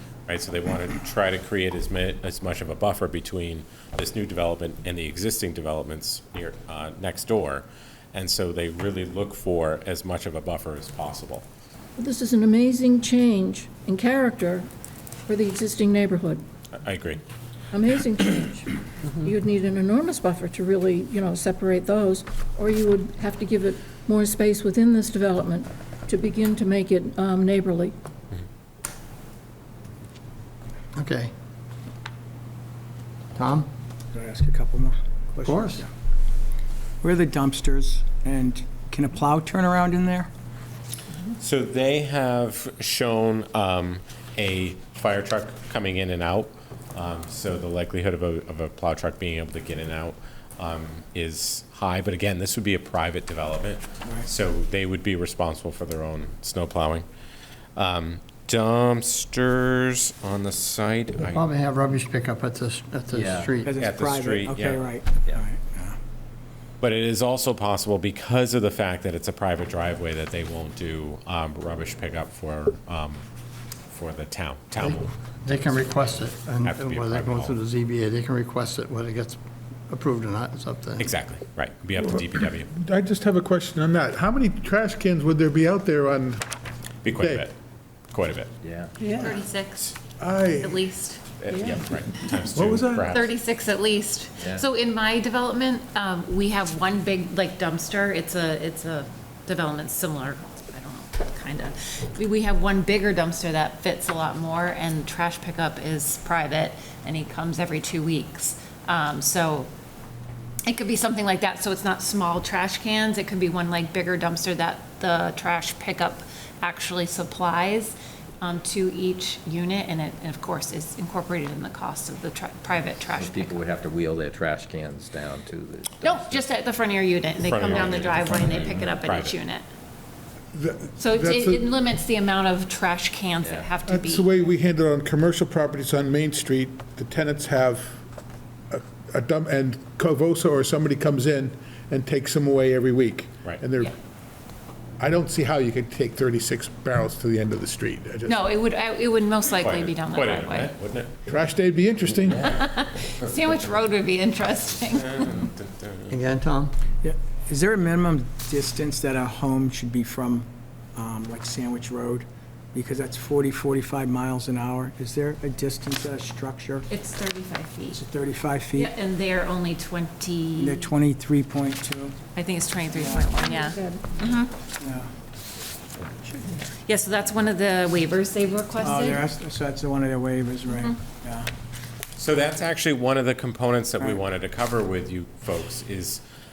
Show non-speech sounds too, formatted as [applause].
right? So they want to try to create as ma, as much of a buffer between this new development and the existing developments near, uh, next door. And so they really look for as much of a buffer as possible. This is an amazing change in character for the existing neighborhood. I- I agree. Amazing change. You'd need an enormous buffer to really, you know, separate those, or you would have to give it more space within this development to begin to make it um, neighborly. Okay. Tom? Can I ask a couple more questions? Of course. Where are the dumpsters, and can a plow turn around in there? So they have shown um, a fire truck coming in and out. Um, So the likelihood of a, of a plow truck being able to get in and out um, is high. But again, this would be a private development, so they would be responsible for their own snow plowing. Um, Dumpsters on the site. I- Probably have rubbish pickup at the, at the Yeah. street. Because it's At the private. street, Okay, yeah. right. Yeah. All right, yeah. But it is also possible, because of the fact that it's a private driveway, that they won't do um, rubbish pickup for, um, for the town. Town will They can request it, and Have to be a whether they go private through the ZBA, they can request it, whether it gets approved or not, it's up to them. Exactly, right. Be up to DPW. I just have a question on that. How many trash cans would there be out there on, Be quite a Okay. bit, quite a bit. Yeah. 36 I, at least, Uh, Yeah, right. Times What two, was that? perhaps. 36 at least. Yeah. So in my development, um, we have one big like dumpster, it's a, it's a development similar, I don't know, kind of. We- We have one bigger dumpster that fits a lot more and trash pickup is private and he comes every two weeks. Um, So it could be something like that, so it's not small trash cans, it could be one like bigger dumpster that the trash pickup actually supplies um, to each unit, and it, and of course, is incorporated in the cost of the tra- private trash People pickup. would have to wheel their trash cans down to the. No, just at the front of your unit, and they Front of come your down the unit, the driveway and they front of pick it your up at each unit. unit. th- So it- That's it a- it limits the amount of trash cans Yeah. that have to be. that's the way we handle it on commercial properties on Main Street. The tenants have a- a dump, and Covosa or somebody comes in and takes them away every week. Right. And they're, Yeah. I don't see how you could take 36 barrels to the end of the street. I just- No, it would, I- it would most likely Quite a- be down the quite a driveway. bit, Wouldn't Trash day'd be interesting. Sandwich Road would be [laughs] interesting. it? Again, Tom? Yeah. Is there a minimum distance that a home should be from, um, like Sandwich Road? Because that's 40, 45 miles an hour. Is there a distance at a structure? It's 35 feet. Is it 35 feet? Yeah, and they're only 20. And they're 23.2? I think it's 23.1, yeah. Said, Yeah. Yeah, so that's one of the waivers they've Oh, they're, requested. asked- so that's one of their waivers, right? Yeah. So that's actually one of the components that we wanted to cover with you folks is,